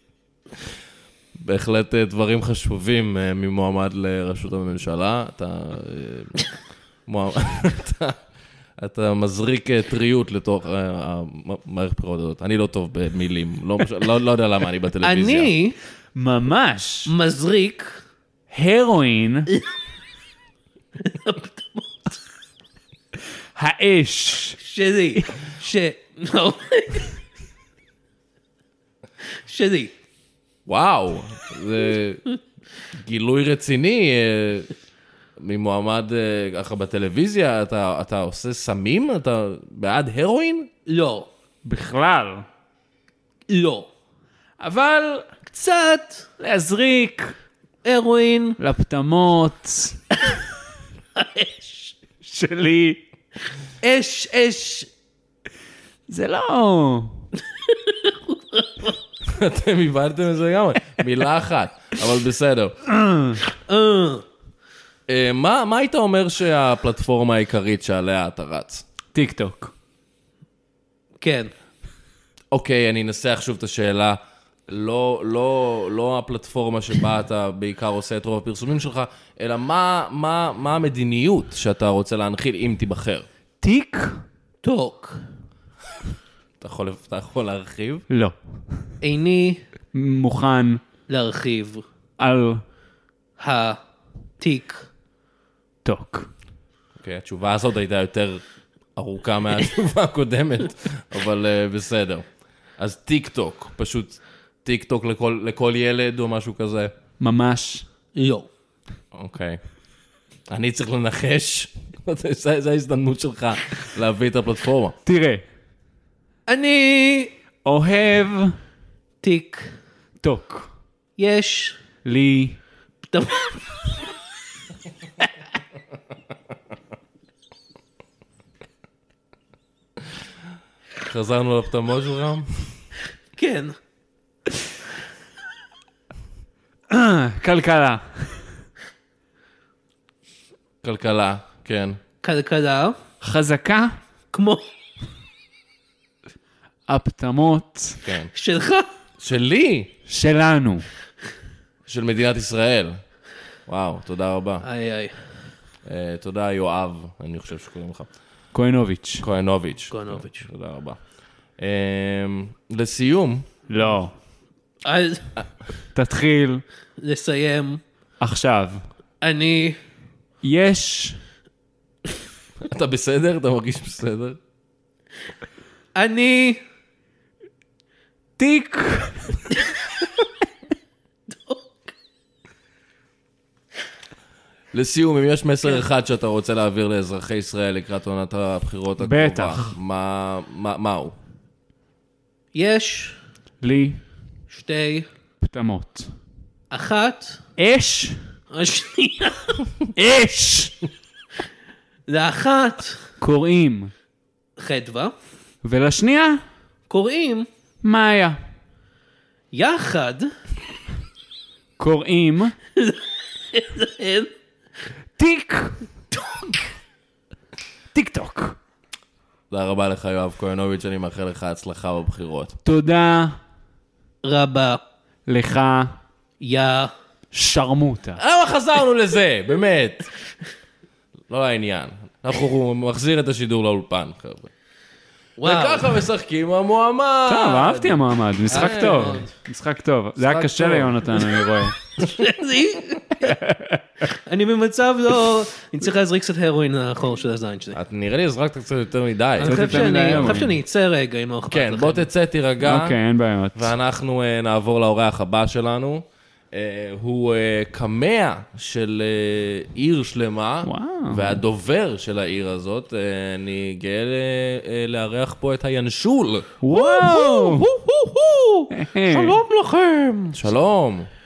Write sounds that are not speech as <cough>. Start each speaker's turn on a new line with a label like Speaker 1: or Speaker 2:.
Speaker 1: בהחלט אה, דברים חשובים אה, ממועמד לראשות הממשלה. אתה, אה, מועמד, <laughs> אתה, אתה מזריק אה, טריות לתוך אה, המ- מערכת הבחירות הזאת. אני לא טוב במילים, לא, מש- לא, לא יודע למה אני בטלוויזיה.
Speaker 2: אני
Speaker 3: ממש.
Speaker 2: מזריק,
Speaker 3: הרואין. האש.
Speaker 2: שלי, ש... לא. שלי,
Speaker 1: וואו, זה גילוי רציני. אה, ממועמד, אה, ככה בטלוויזיה, אתה, אתה עושה סמים? אתה בעד הרואין? <laughs>
Speaker 2: לא,
Speaker 3: בכלל.
Speaker 2: לא,
Speaker 3: אבל
Speaker 2: קצת
Speaker 3: להזריק
Speaker 2: הרואין,
Speaker 3: לפטמות
Speaker 2: אש,
Speaker 3: שלי.
Speaker 2: אש, אש,
Speaker 3: זה לא...
Speaker 1: אתם איבדתם את זה לגמרי, מילה אחת, אבל בסדר.
Speaker 2: אה,
Speaker 1: אה, מה, מה היית אומר שהפלטפורמה העיקרית שעליה אתה רץ?
Speaker 3: טיק טוק.
Speaker 2: כן,
Speaker 1: אוקיי, אני אנסח שוב את השאלה. לא, לא, לא הפלטפורמה שבה אתה בעיקר עושה את רוב הפרסומים שלך, אלא מה, מה, מה המדיניות שאתה רוצה להנחיל אם תיבחר.
Speaker 3: טיק?
Speaker 2: טוק,
Speaker 1: אתה יכול, אתה יכול להרחיב?
Speaker 3: לא.
Speaker 2: איני
Speaker 3: מוכן
Speaker 2: להרחיב
Speaker 3: על
Speaker 2: התיק,
Speaker 3: טוק.
Speaker 1: אוקיי, התשובה הזאת הייתה יותר ארוכה מהתשובה הקודמת, אבל אה, בסדר. אז טיק טוק, פשוט טיק טוק לכל, לכל ילד או משהו כזה.
Speaker 3: ממש
Speaker 2: לא,
Speaker 1: אוקיי. אני צריך לנחש? זה- זה ההזדמנות שלך להביא את הפלטפורמה.
Speaker 3: תראה,
Speaker 2: אני
Speaker 3: אוהב
Speaker 2: תיק,
Speaker 3: טוק.
Speaker 2: יש
Speaker 3: לי
Speaker 2: פטמות,
Speaker 1: חזרנו לפטמות שלך?
Speaker 2: כן,
Speaker 3: כלכלה.
Speaker 1: כלכלה, כן.
Speaker 2: כלכלה,
Speaker 3: חזקה,
Speaker 2: כמו
Speaker 3: הפטמות
Speaker 1: כן.
Speaker 2: שלך,
Speaker 1: שלי!
Speaker 3: שלנו.
Speaker 1: של מדינת ישראל. וואו, תודה רבה.
Speaker 2: איי איי,
Speaker 1: אה, תודה, יואב, אני חושב שקוראים לך.
Speaker 3: כהנוביץ'.
Speaker 1: כהנוביץ'.
Speaker 2: כהנוביץ'.
Speaker 1: תודה רבה. אה, לסיום, <laughs>
Speaker 3: לא.
Speaker 2: אז
Speaker 3: תתחיל
Speaker 2: לסיים,
Speaker 3: עכשיו.
Speaker 2: אני
Speaker 3: יש
Speaker 1: אתה בסדר? אתה מרגיש בסדר?
Speaker 2: אני
Speaker 3: תיק
Speaker 1: לסיום, אם יש מסר אחד שאתה רוצה להעביר לאזרחי ישראל לקראת עונת הבחירות הקרובה,
Speaker 3: בטח.
Speaker 1: מה, מה, מה הוא?
Speaker 2: יש
Speaker 3: לי
Speaker 2: שתי,
Speaker 3: פטמות.
Speaker 2: אחת,
Speaker 3: אש,
Speaker 2: השנייה,
Speaker 3: אש.
Speaker 2: לאחת
Speaker 3: קוראים.
Speaker 2: חדווה,
Speaker 3: ולשנייה,
Speaker 2: קוראים
Speaker 3: מאיה.
Speaker 2: יחד,
Speaker 3: קוראים
Speaker 2: הם
Speaker 3: טיק טיק טוק.
Speaker 1: תודה רבה לך, יואב כהנוביץ', אני מאחל לך הצלחה בבחירות.
Speaker 3: תודה
Speaker 2: רבה,
Speaker 3: לך,
Speaker 2: יא,
Speaker 3: שרמוטה.
Speaker 1: למה חזרנו לזה? באמת. לא העניין. אנחנו הוא מחזיר את השידור לאולפן, חבר'ה.
Speaker 2: וואו,
Speaker 1: וככה משחקים המועמד.
Speaker 3: טוב, אהבתי המעמד, משחק
Speaker 1: אה,
Speaker 3: טוב.
Speaker 1: מאוד.
Speaker 3: משחק טוב. זה היה
Speaker 1: משחק
Speaker 3: קשה
Speaker 1: טוב.
Speaker 3: ליונתן,
Speaker 1: <laughs>
Speaker 3: אני רואה.
Speaker 2: אני במצב לא, אני צריך להזריק קצת הרואין לאחור של הזין שלי.
Speaker 1: את נראה לי הזרקת קצת יותר מדי.
Speaker 2: אני חושב
Speaker 3: יותר מדי
Speaker 2: שאני- אני
Speaker 3: הרואין.
Speaker 2: חושב שאני אצא רגע, אם לא אכפת
Speaker 1: כן,
Speaker 2: לכם.
Speaker 1: בוא תצא, תירגע.
Speaker 3: אוקיי, אין בעיות.
Speaker 1: ואנחנו אה, נעבור לאורח הבא שלנו. אה, הוא אה, קמע של אה, עיר שלמה,
Speaker 3: וואו.
Speaker 1: והדובר של העיר הזאת. אה, אני גאה ל- אה, לארח פה את הינשול.
Speaker 3: וואו!
Speaker 1: <laughs>
Speaker 2: הו, הו, הו,
Speaker 3: היי.
Speaker 2: שלום לכם.
Speaker 1: שלום. אה,